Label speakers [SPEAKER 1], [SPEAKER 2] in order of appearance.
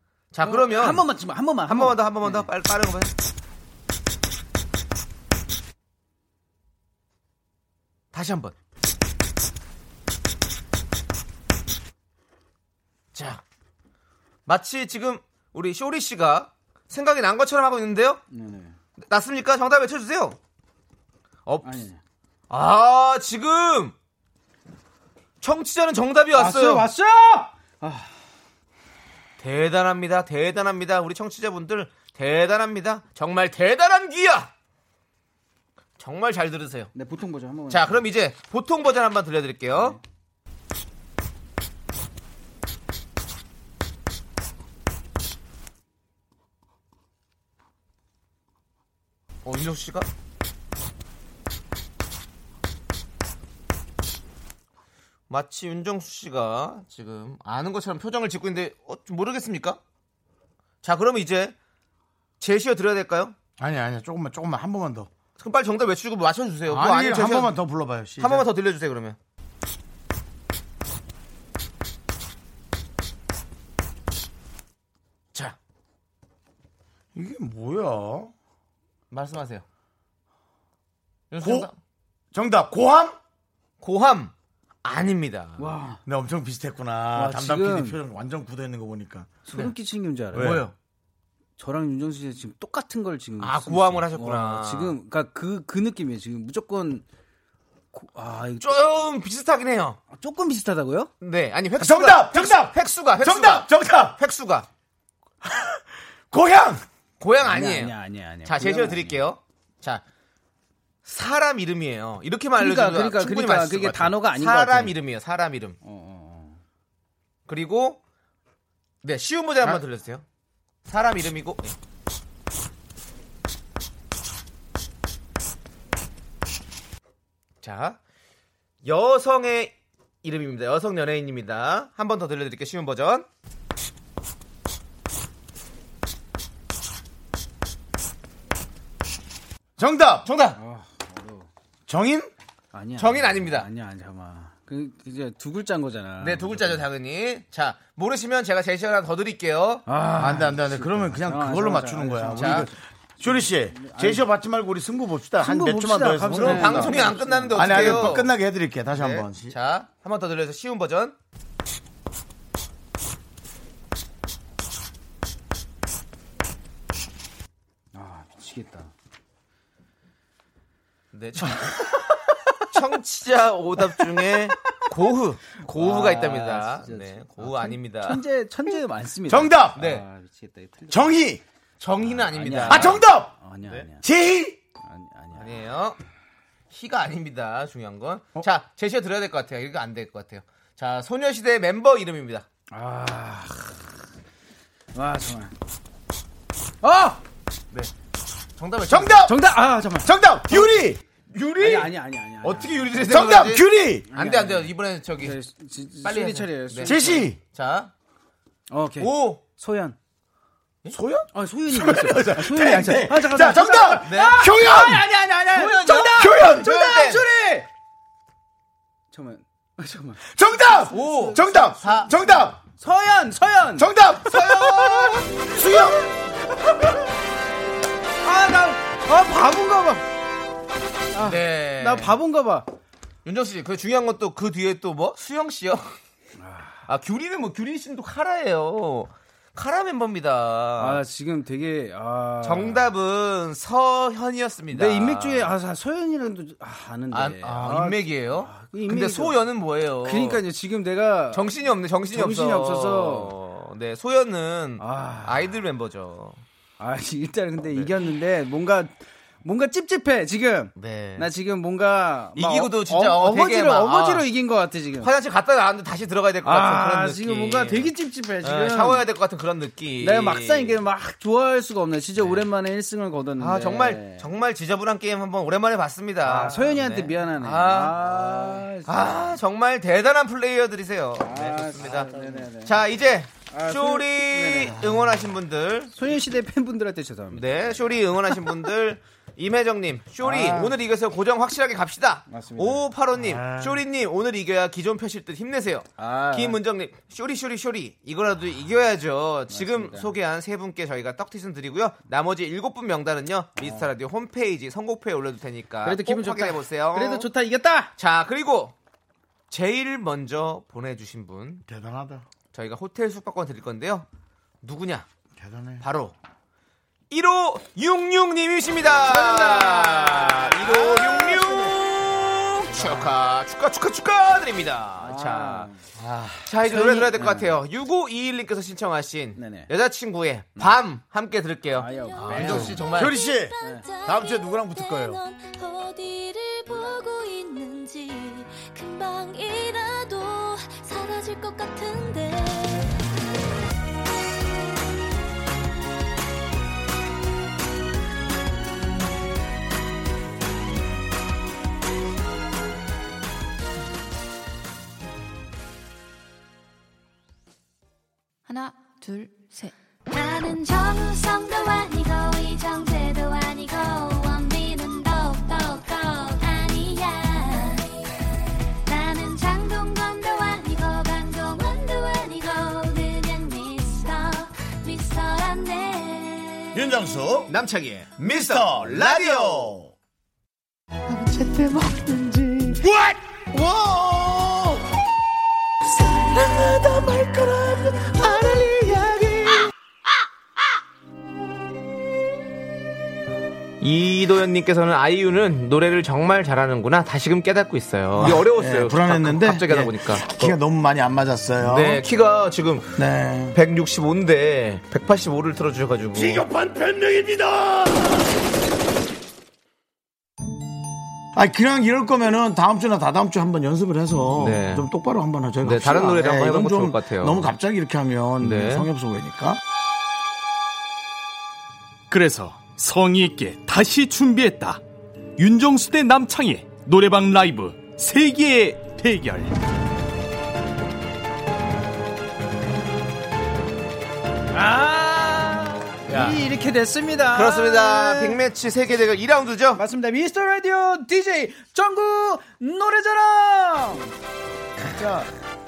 [SPEAKER 1] 자, 그러면.
[SPEAKER 2] 어, 한 번만 지금 한 번만 네.
[SPEAKER 1] 한 번만 더, 한 번만 더. 빨, 빠른 거 봐. 다시 한 번. 자. 마치 지금 우리 쇼리 씨가 생각이 난 것처럼 하고 있는데요.
[SPEAKER 2] 네네.
[SPEAKER 1] 났습니까? 정답 외쳐주세요. 없.
[SPEAKER 2] 아니.
[SPEAKER 1] 아, 지금! 청취자는 정답이 왔어요.
[SPEAKER 2] 아, 왔어요.
[SPEAKER 1] 대단합니다. 대단합니다. 우리 청취자분들 대단합니다. 정말 대단한 귀야. 정말 잘 들으세요.
[SPEAKER 2] 네 보통 보죠 한 번만.
[SPEAKER 1] 자, 그럼 이제 보통 버전 한번 들려드릴게요. 어, 윤정 씨가? 마치 윤정수 씨가 지금 아는 것처럼 표정을 짓고 있는데 어, 좀 모르겠습니까? 자, 그럼 이제 제시어 드려야 될까요?
[SPEAKER 3] 아니 아니 조금만 조금만 한 번만 더.
[SPEAKER 1] 그럼 빨리 정답 외치고 맞춰주세요. 뭐
[SPEAKER 3] 아니
[SPEAKER 1] 아니면
[SPEAKER 3] 한
[SPEAKER 1] 제시어-
[SPEAKER 3] 번만 더 불러봐요. 시작.
[SPEAKER 1] 한 번만 더 들려주세요 그러면. 자
[SPEAKER 3] 이게 뭐야?
[SPEAKER 1] 말씀하세요.
[SPEAKER 3] 고 정답 고함
[SPEAKER 1] 고함 아닙니다.
[SPEAKER 2] 와
[SPEAKER 3] 근데 네, 엄청 비슷했구나.
[SPEAKER 2] 와,
[SPEAKER 3] 담당
[SPEAKER 2] 지금-
[SPEAKER 3] PD 표정 완전 굳어 있는 거 보니까.
[SPEAKER 1] 네.
[SPEAKER 2] 소름 끼치는 게 뭔지 알아요?
[SPEAKER 3] 왜?
[SPEAKER 1] 뭐요?
[SPEAKER 2] 저랑 윤정수 씨 지금 똑같은 걸 지금
[SPEAKER 1] 아,
[SPEAKER 2] 쓰고
[SPEAKER 1] 구함을
[SPEAKER 2] 있어요.
[SPEAKER 1] 하셨구나.
[SPEAKER 2] 와, 지금 그러니까 그, 그 느낌이에요. 지금 무조건 고- 아 이거
[SPEAKER 1] 좀 비슷하긴 해요.
[SPEAKER 2] 조금 비슷하다고요?
[SPEAKER 1] 네, 아니 획수가
[SPEAKER 3] 정답! 정답!
[SPEAKER 1] 획수가 획수가
[SPEAKER 3] 정답! 정답!
[SPEAKER 1] 획수가
[SPEAKER 3] 고향!
[SPEAKER 1] 고향 아니에요.
[SPEAKER 2] 아니야 아니야 아니야.
[SPEAKER 1] 자, 제시어 드릴게요. 자, 사람 이름이에요. 이렇게만
[SPEAKER 2] 그러니까,
[SPEAKER 1] 알려주면
[SPEAKER 2] 그러니까,
[SPEAKER 1] 충분히
[SPEAKER 2] 그러니까
[SPEAKER 1] 맞을
[SPEAKER 2] 그게
[SPEAKER 1] 것 같아요.
[SPEAKER 2] 단어가 아닌 것
[SPEAKER 1] 사람
[SPEAKER 2] 같아요.
[SPEAKER 1] 이름이에요. 사람 이름.
[SPEAKER 2] 어, 어, 어.
[SPEAKER 1] 그리고 네 쉬운 문제
[SPEAKER 2] 아.
[SPEAKER 1] 한번 들려주세요. 사람 이름이고 네. 자 여성의 이름입니다. 여성 연예인입니다. 한 번 더 들려드릴게요. 쉬운 버전.
[SPEAKER 3] 정답!
[SPEAKER 1] 정답.
[SPEAKER 3] 정인?
[SPEAKER 2] 아니야.
[SPEAKER 1] 정인 아닙니다.
[SPEAKER 2] 아니야 아니야 잠깐만. 그 이제 두 글자인 거잖아.
[SPEAKER 1] 네 두 글자죠 당연히. 자 모르시면 제가 제시어 하나 더 드릴게요.
[SPEAKER 2] 아,
[SPEAKER 3] 안 돼, 안 돼, 안 돼. 그러면 그냥
[SPEAKER 2] 아,
[SPEAKER 3] 그걸로
[SPEAKER 2] 잠깐만,
[SPEAKER 3] 맞추는 거야.
[SPEAKER 2] 잠깐만,
[SPEAKER 3] 우리
[SPEAKER 1] 자
[SPEAKER 3] 그- 쇼리 씨, 제시어 받지 말고 우리 승부 봅시다. 한
[SPEAKER 2] 승부
[SPEAKER 3] 몇 주만
[SPEAKER 2] 봅시다.
[SPEAKER 3] 더 해서.
[SPEAKER 2] 감사합니다.
[SPEAKER 1] 그럼
[SPEAKER 2] 네.
[SPEAKER 1] 방송이 안 끝나는데
[SPEAKER 3] 아니, 아니,
[SPEAKER 1] 어떡해요?
[SPEAKER 3] 또 끝나게 해드릴게요. 다시 한
[SPEAKER 1] 네.
[SPEAKER 3] 번. 시-
[SPEAKER 1] 자, 한 번 더 들려서 쉬운 버전.
[SPEAKER 2] 아 미치겠다.
[SPEAKER 1] 네. 청... 청취자 오답 중에 고흐, 고흐가
[SPEAKER 2] 아,
[SPEAKER 1] 있답니다.
[SPEAKER 2] 진짜,
[SPEAKER 1] 네,
[SPEAKER 2] 진짜.
[SPEAKER 1] 고흐
[SPEAKER 2] 아, 천-
[SPEAKER 1] 아닙니다.
[SPEAKER 2] 천재 천재 많습니다.
[SPEAKER 3] 정답!
[SPEAKER 1] 네.
[SPEAKER 2] 아 미치겠다. 이거 틀려.
[SPEAKER 3] 정희!
[SPEAKER 1] 정희는 아닙니다.
[SPEAKER 3] 아, 정답!
[SPEAKER 2] 어, 아니야
[SPEAKER 1] 네?
[SPEAKER 2] 아니야
[SPEAKER 3] 제희!
[SPEAKER 2] 아니 아니야.
[SPEAKER 1] 아니에요. 희가 아닙니다. 중요한 건. 자, 제시어 드려야 될 것 같아요. 이거 안 될 것 같아요. 자, 소녀시대 멤버 이름입니다.
[SPEAKER 2] 와 아, 정말. 아
[SPEAKER 1] 네. 정답을
[SPEAKER 3] 정답!
[SPEAKER 2] 정답 아 잠깐.
[SPEAKER 3] 정답! 유리!
[SPEAKER 2] 유리? 아니 아니 아니 아니.
[SPEAKER 1] 어떻게 유리 드세요?
[SPEAKER 3] 정답! 규리!
[SPEAKER 1] 안돼 안돼 이번에는 저기
[SPEAKER 2] 네,
[SPEAKER 1] 빨리
[SPEAKER 2] 빨리
[SPEAKER 1] 하세요.
[SPEAKER 2] 소리 처리해요. 아,
[SPEAKER 1] 네.
[SPEAKER 2] 소-
[SPEAKER 3] 제시!
[SPEAKER 1] 자,
[SPEAKER 2] 오케이.
[SPEAKER 1] 오
[SPEAKER 2] 소연.
[SPEAKER 1] 네.
[SPEAKER 3] 소연?
[SPEAKER 2] 아 소연이 있어. 아, 소연이 있어. 아 잠깐.
[SPEAKER 3] 네. 자, 정답!
[SPEAKER 1] 네.
[SPEAKER 3] 교연!
[SPEAKER 1] 아니 아니 아니 아니.
[SPEAKER 3] 정답! 교연!
[SPEAKER 1] 정답!
[SPEAKER 3] 쇼리!
[SPEAKER 2] 잠깐만. 아, 잠깐만.
[SPEAKER 3] 정답!
[SPEAKER 1] 오.
[SPEAKER 3] 정답!
[SPEAKER 1] 사.
[SPEAKER 3] 정답!
[SPEAKER 2] 서연 서연.
[SPEAKER 3] 정답! 수영!
[SPEAKER 2] 아나아 바본가 봐.
[SPEAKER 1] 네.
[SPEAKER 2] 아, 나 바본가 봐.
[SPEAKER 1] 윤정수 씨, 그 중요한 건 또 그 뒤에 또 뭐? 수영 씨요? 아, 규리는 뭐, 규리 씨는 또 카라예요. 카라 멤버입니다.
[SPEAKER 2] 아 지금 되게 아
[SPEAKER 1] 정답은 서현이었습니다.
[SPEAKER 2] 내 인맥 중에 아 사- 서연이랑도 아, 아는데.
[SPEAKER 1] 아, 아, 인맥이에요?
[SPEAKER 2] 그
[SPEAKER 1] 근데
[SPEAKER 2] 인맥이죠.
[SPEAKER 1] 소연은 뭐예요?
[SPEAKER 2] 그러니까요 지금 내가
[SPEAKER 1] 정신이 없네, 정신이,
[SPEAKER 2] 정신이
[SPEAKER 1] 없어.
[SPEAKER 2] 없어서.
[SPEAKER 1] 네, 소연은
[SPEAKER 2] 아.
[SPEAKER 1] 아... 이들 멤버죠.
[SPEAKER 2] 아 일단 근데 이겼는데 뭔가 뭔가 찝찝해 지금.
[SPEAKER 1] 네.
[SPEAKER 2] 나 지금 뭔가 막
[SPEAKER 1] 이기고도
[SPEAKER 2] 어-
[SPEAKER 1] 진짜 어,
[SPEAKER 2] 어,
[SPEAKER 1] 되게
[SPEAKER 2] 어거지로
[SPEAKER 1] 막, 아.
[SPEAKER 2] 어거지로 이긴 것 같아 지금.
[SPEAKER 1] 화장실 갔다 나왔는데 다시 들어가야 될 것 같은 그런
[SPEAKER 2] 아
[SPEAKER 1] 느낌.
[SPEAKER 2] 지금 뭔가 되게 찝찝해 지금.
[SPEAKER 1] 네, 샤워해야 될 것 같은 그런 느낌.
[SPEAKER 2] 내가 막상 이게 막 좋아할 수가 없네. 진짜 오랜만에 1승을 거뒀는데.
[SPEAKER 1] 아 정말 정말 지저분한 게임 한번 오랜만에 봤습니다.
[SPEAKER 2] 아, 서현이한테
[SPEAKER 1] 네.
[SPEAKER 2] 미안하네.
[SPEAKER 1] 아,
[SPEAKER 2] 아,
[SPEAKER 1] 아, 정말 대단한 플레이어들이세요. 네, 좋습니다.
[SPEAKER 2] 네네네.
[SPEAKER 1] 자 이제
[SPEAKER 2] 아, 네.
[SPEAKER 1] 쇼리 응원하신 분들,
[SPEAKER 2] 소녀시대 팬분들한테 죄송합니다.
[SPEAKER 1] 네 쇼리 응원하신 분들. 임혜정님, 쇼리 오늘 이겨서 고정 확실하게 갑시다.
[SPEAKER 2] 아. 맞습니다.
[SPEAKER 1] 5585님, 쇼리님 오늘 이겨야 기존 펴실 듯 힘내세요.
[SPEAKER 2] 아.
[SPEAKER 1] 김은정님, 쇼리 쇼리 쇼리 이거라도 이겨야죠. 지금 소개한 세 분께 저희가 떡티순 드리고요. 나머지 일곱 분 명단은요 미스터 라디오 홈페이지 선곡표에 올려둘 테니까
[SPEAKER 2] 어. 그래도 기분
[SPEAKER 1] 꼭
[SPEAKER 2] 좋다.
[SPEAKER 1] 확인해 보세요.
[SPEAKER 2] 그래도 좋다 이겼다.
[SPEAKER 1] 자 그리고 제일 먼저 보내주신 분
[SPEAKER 3] 대단하다.
[SPEAKER 1] 저희가 호텔 숙박권 드릴 건데요 누구냐
[SPEAKER 3] 대단해.
[SPEAKER 1] 바로 1566님이십니다 1566 축하 축하 축하 축하 드립니다 자, 자 이제 노래 들어야 될 것 같아요 6521님께서 신청하신
[SPEAKER 2] 네네.
[SPEAKER 1] 여자친구의 밤 함께 들을게요
[SPEAKER 2] 아유,
[SPEAKER 1] 아, 윤정씨 정말
[SPEAKER 3] 쇼리 씨!
[SPEAKER 4] 다음 주에 누구랑 붙을 거예요? 네. 어디를 보고 있는지 금방이라도 사라질 것 같은데
[SPEAKER 5] 하나, 둘, 셋.
[SPEAKER 4] 나는 정우성도 아니고 이정재도 아니고 원빈은 더욱더 아니야 나는 장동건도 아니고 강동원도 아니고 그냥 미스터 미스터란데
[SPEAKER 3] 윤정수
[SPEAKER 1] 남창희의
[SPEAKER 3] 미스터 라디오
[SPEAKER 5] 제때 먹는지.
[SPEAKER 3] 와!
[SPEAKER 1] 이도현님께서는 아이유는 노래를 정말 잘하는구나 다시금 깨닫고 있어요. 이게 어려웠어요.
[SPEAKER 3] 예, 불안했는데
[SPEAKER 1] 갑- 갑자기 하다
[SPEAKER 3] 예,
[SPEAKER 1] 보니까.
[SPEAKER 3] 키가 너무 많이 안 맞았어요.
[SPEAKER 1] 어, 네, 키가 지금
[SPEAKER 3] 네.
[SPEAKER 1] 165인데 185를 틀어주셔가지고.
[SPEAKER 6] 비겁한 변명입니다.
[SPEAKER 3] 아 그냥 이럴 거면은 다음 주나 다다음 주 한번 연습을 해서
[SPEAKER 1] 네.
[SPEAKER 3] 좀 똑바로 한번 하죠. 예,
[SPEAKER 1] 네, 다른 노래를 한번 해보는 것도 좋을 것 같아요.
[SPEAKER 3] 너무 갑자기 이렇게 하면
[SPEAKER 1] 네.
[SPEAKER 3] 성의 없어 보이니까.
[SPEAKER 6] 그래서 성의 있게 다시 준비했다. 윤정수 대 남창희 노래방 라이브 세계의 대결.
[SPEAKER 3] 야.
[SPEAKER 2] 이 이렇게 됐습니다.
[SPEAKER 1] 그렇습니다. 빅매치 세계대결 2라운드죠?
[SPEAKER 2] 맞습니다. 미스터 라디오 DJ 정구 노래자랑.
[SPEAKER 3] 진짜